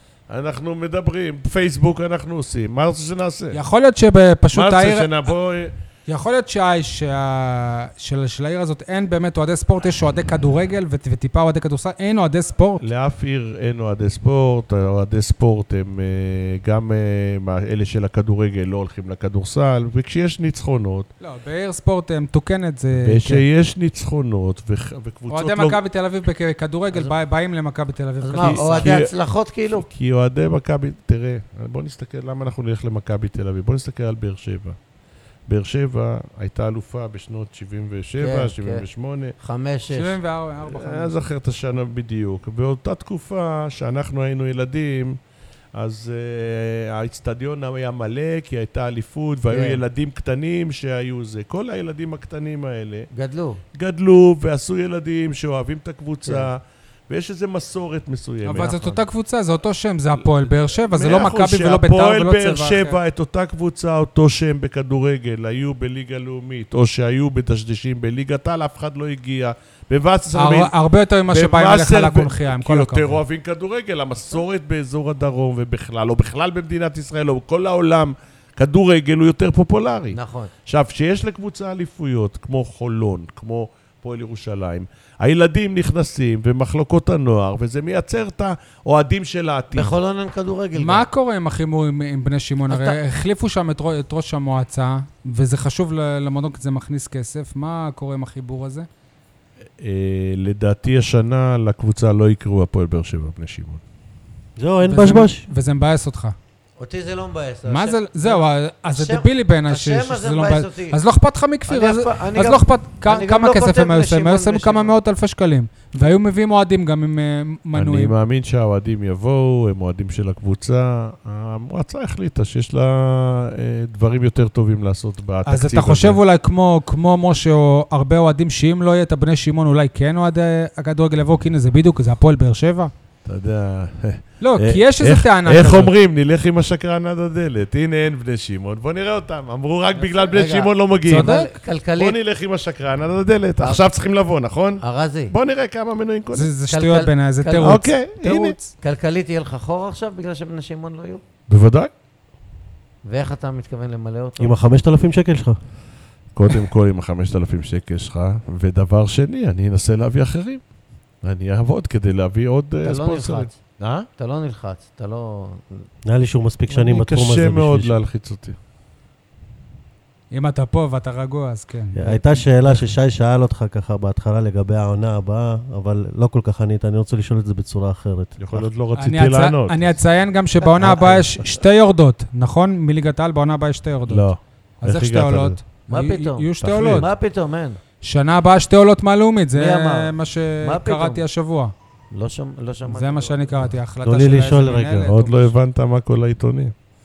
אנחנו מדברים, פייסבוק אנחנו עושים, מה רוצה שנעשה? יכול להיות שפשוט כן. מה העיר... רוצה שנבוא... יכול להיות שה... שה... של, של העיר הזאת אין באמת אוהדי ספורט, יש אוהדי כדורגל ו... וטיפה אוהדי כדורסל, אין אוהדי ספורט. לאף עיר אין אוהדי ספורט, אוהדי ספורט הם אה, גם אה, מה- אלה של הכדורגל לא הולכים לכדורסל, וכשיש ניצחונות, לא, בעיר ספורט אה, מתוקנת זה... כן. וכשיש ניצחונות וח- וקבוצות אוהדי לא... מכבי תל אביב בכדורגל בא- באים למכבי תל אביב. אז מה, כדורסל. אוהדי כי- הצלחות כאילו? כי אוהדי מכבי, תראה, בוא נסתכל, למה אנחנו נלך למכבי תל אביב? בוא נסתכל על באר שבע. באר שבע הייתה אלופה בשנות 77, כן, 78. חמש, שש. 74, 4, 5. אני זוכר את השנה בדיוק. באותה תקופה שאנחנו היינו ילדים, אז uh, האיצטדיון היה מלא, כי הייתה אליפות, והיו כן. ילדים קטנים שהיו זה. כל הילדים הקטנים האלה גדלו. גדלו ועשו ילדים שאוהבים את הקבוצה, כן. ויש איזו מסורת מסוימת. אבל זאת אותה קבוצה, זה אותו שם, זה הפועל באר שבע, זה לא מאה אחוז, מכבי ולא כן. ביתר ולא שהפועל באר צבע אחר. שבע, את אותה קבוצה, אותו שם בכדורגל, היו בליגה לאומית, או שהיו בדשדשים בליגת על, אף אחד לא הגיע. בווסרמיל, הר- הרבה יותר ממה שבאים אליך בווסר- לקונחייה, עם כי כל יותר הכבוד. אוהבים כדורגל, המסורת באזור הדרום ובכלל, או בכלל במדינת ישראל, או בכל העולם, כדורגל הוא יותר פופולרי. נכון. עכשיו, כשיש לקבוצה אליפויות, כמו חולון, כמו פועל ירושלים, הילדים נכנסים, ומחלקות הנוער, וזה מייצר את האוהדים של העתיד. בחולון אין כדורגל. מה גם. קורה עם החימור עם- עם בני שמעון? אז הרי החליפו שם את רו- את ראש המועצה, וזה חשוב ל- למועדון כי זה מכניס כסף. מה קורה עם החיבור הזה? אה, לדעתי השנה לקבוצה לא יקראו הפועל באר שבע בני שמעון. זהו, אין וזה- בשבש. וזה מבאס אותך. אותי זה לא מבאס. מה השם- זה, זהו, אז זה השם- דבילי בעיניי ש- השם הזה שזה לא מבאס מבאס. אותי. אז לא אכפת לך אני מכפיר, אף אז- פעם- אני אז גם- לא אכפת, אני כ- גם כמה לא כסף כותב הם היו שמים? הם היו שמים לשמעון כמה בשמות. מאות אלפי שקלים. והיו מביאים אוהדים גם עם אה, אני מנויים. מאמין שהאוהדים יבואו, הם אוהדים של הקבוצה. המועצה החליטה שיש לה אה, דברים יותר טובים לעשות בתקציב הזה. אז אתה חושב אולי כמו, כמו משה או הרבה אוהדים, שאם לא יהיה את הבני שמעון, אולי כן אוהדי הכדורגל יבואו, כי הנה זה בדיוק, זה הפועל באר שבע? אתה יודע... לא, אה, כי יש איזו איך- טענה איך כזאת. אומרים? נלך עם השקרן עד הדלת. הנה אין בני שמעון, בוא נראה אותם. אמרו רק בגלל בני רגע, שמעון לא מגיעים. צודק. אבל בוא כלכלית, נלך עם השקרן עד הדלת. עכשיו צריכים לבוא, נכון? ארזי, בוא נראה כמה מנויים קונים. זה זה שטויות כלכל- בעיניי, זה כל- תירוץ. אוקיי, הנה. תירוץ. כלכלית יהיה לך חור עכשיו בגלל שבני שמעון לא יהיו? בוודאי. ואיך אתה מתכוון למלא אותו? עם החמשת אלפים שקל שלך. קודם כל עם ה-5,000 שקל שלך, ודבר שני, אני אנסה להביא אחרים. אני אעבוד כדי להביא עוד אה, אתה לא ספונסרים. נלחץ, אה? אתה לא נלחץ, אתה לא... נראה לי שהוא מספיק שנים אני בתחום הזה. קשה בשביל מאוד ש- להלחיץ אותי. אם אתה פה ואתה רגוע, אז כן. אה, הייתה שאלה ששי שאל אותך ככה בהתחלה לגבי העונה הבאה, אבל לא כל כך ענית, אני רוצה לשאול את זה בצורה אחרת. יכול להיות לא אני רציתי אצ- לענות. אה, אני אציין גם שבעונה הבאה יש שתי יורדות, נכון? מליגת העל בעונה הבאה יש שתי יורדות. לא. אז איך איך שתי הגעת לזה? עולות? מה י- פתאום? יהיו שתי תחליט. עולות. מה פתאום, אין. שנה הבאה שתי עולות מהלאומית, מי זה אמר? מה שקראתי פתאום? השבוע. לא שמעתי. זה מה שאני קראתי, ההחלטה תנו לי של לשאול איזה רגע, לא מנהלת. עוד לא הבנת מה כל העיתונים.